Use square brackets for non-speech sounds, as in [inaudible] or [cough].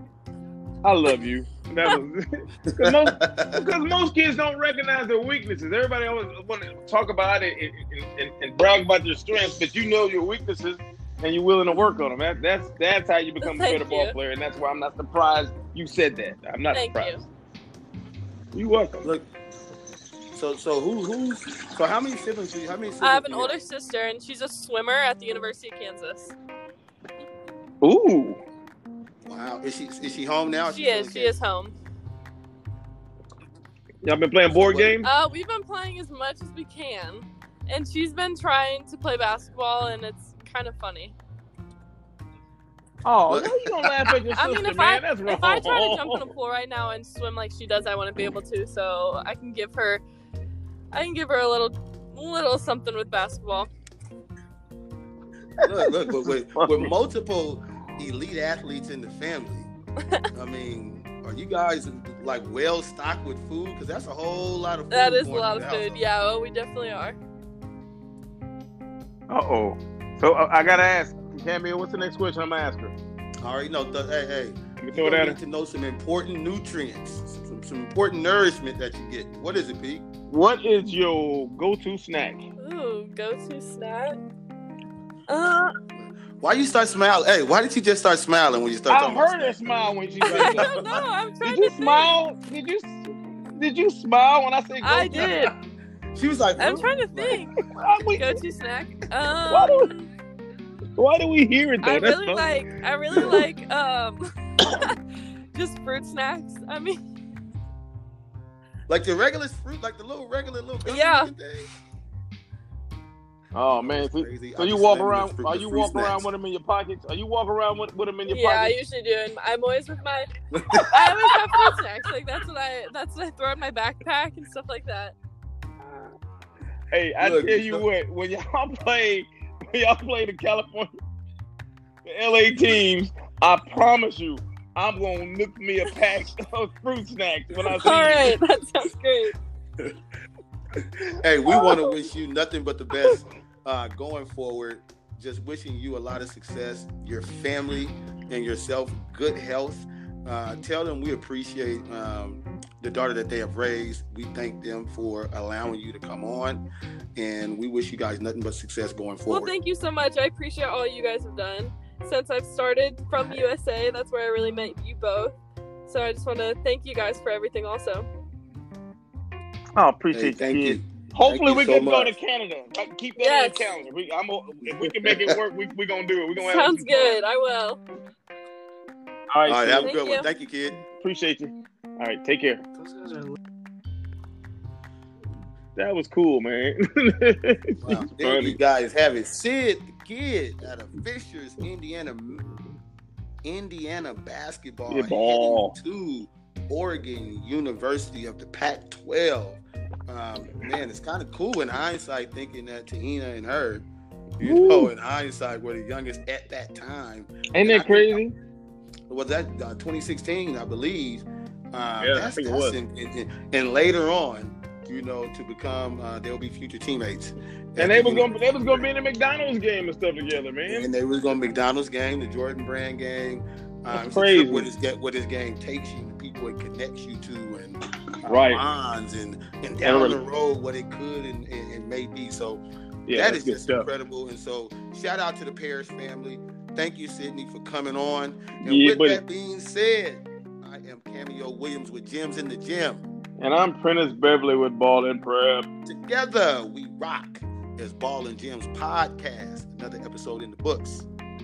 I love you. That was [laughs] because most, because most kids don't recognize their weaknesses. Everybody always want to talk about it and, and- and, and brag about their strengths, but you know your weaknesses and you're willing to work on them. That, that's that's how you become a Thank better ball you. player, and that's why I'm not surprised you said that. I'm not Thank you. surprised. You. are welcome. Look, so so who who so how many siblings do you how many siblings I have an do you older sister and she's a swimmer at the University of Kansas. Ooh, Wow, is she is she home now? She is. She is home. y'all been playing board What- games? Uh, we've been playing as much as we can, and she's been trying to play basketball, and it's kind of funny. Oh, why you gonna laugh at your sister, [laughs] I mean, if man? I that's wrong. if I try [laughs] to jump in a pool right now and swim like she does, I wouldn't be able to. So I can give her, I can give her a little, little something with basketball. Look, look, but [laughs] with, with multiple elite athletes in the [laughs] family, I mean, are you guys like well stocked with food? Because that's a whole lot of food. That is a going lot in of the food. household. Yeah, well, we definitely are. [laughs] Uh oh. So uh, I gotta ask, Camille, what's the next question I'm gonna ask her? All right, no, th- hey, hey, You can you throw it at gonna her. need to know some important nutrients, some, some important nourishment that you get. What is it, Pete? What is your go-to snack? Ooh, go-to snack. Uh, [laughs] Why you start smiling? Hey, why did you just start smiling when you start I talking? about heard her snacks? smile when she I said don't know. that. I'm trying Did you to smile? Did you did you smile when I said Think. I go-to? did. She was like, I'm [laughs] "Huh?" trying to think. Why, we- [laughs] Go-to snack. Why do- Um, why do we hear it though? I That's really not- like. I really like. Um, [coughs] just fruit snacks. I mean, Like the regular fruit, like the little regular little. gummy Yeah. looking thing. Oh man, so, Crazy. so I you just walk love the around? fruit- Are the you fruit walking around snacks. with them in your pockets? Are you walking around with, with them in your yeah, I pockets? usually do. And I'm always with my. I always have fruit snacks. Like that's what I. That's what I throw in my backpack and stuff like that. Hey, I Look, tell you so- what, when y'all [laughs] play, when y'all play the California, the LA teams, I promise you, I'm gonna look me a pack [laughs] of fruit snacks when I All see. right, [laughs] that sounds great. Hey, we [laughs] want to wish you nothing but the best uh, going forward. Just wishing you a lot of success, your family and yourself, good health. Uh, tell them we appreciate um, the daughter that they have raised. We thank them for allowing you to come on, and we wish you guys nothing but success going forward. Well, thank you so much. I appreciate all you guys have done. Since I've started from USA, that's where I really met you both. So I just want to thank you guys for everything, also. I Hey, appreciate thank you. you. Hopefully, Thank we you so can go much. to Canada. Like, keep that on Yes. the calendar. We, I'm, a- if we can make it work, we're we going to do it. We're going to have Sounds good. I will. All All right, right, sis. have a Thank good you. one. Thank you, kid. appreciate you. All right, take care. That was cool, man. [laughs] Wow, there you Funny. guys have it. Sid the Kid out of Fishers, Indiana, Indiana basketball Yeah, ball. heading to Oregon University of the Pac-12. Um, man, it's kind of cool in hindsight thinking that Tahina and her, you Woo. know, in hindsight were the youngest at that time. Ain't that crazy? Was that uh, 2016, I believe? Uh, I that's, think it that's was. in- in- in- and later on, you know, to become uh, they'll be future teammates. And they was gonna they was gonna be in the McDonald's game and stuff together, man. and they was going to McDonald's game, the Jordan Brand game. Um, That's it's a trip crazy. What this, ga- what this game takes you, the people it connects you to, and uh, Right. bonds, and, and down Everybody- the road what it could and, and, and may be. So Yeah, that that's is good just stuff. incredible. And so shout out to the Paris family. Thank you, Sydney, for coming on. And Yeah, with buddy. that being said, I am Cameo Williams with Gems in the Gym. And I'm Prentice Beverly with Ball and Prep. Together we rock as Ball and Gems podcast. Another episode in the books.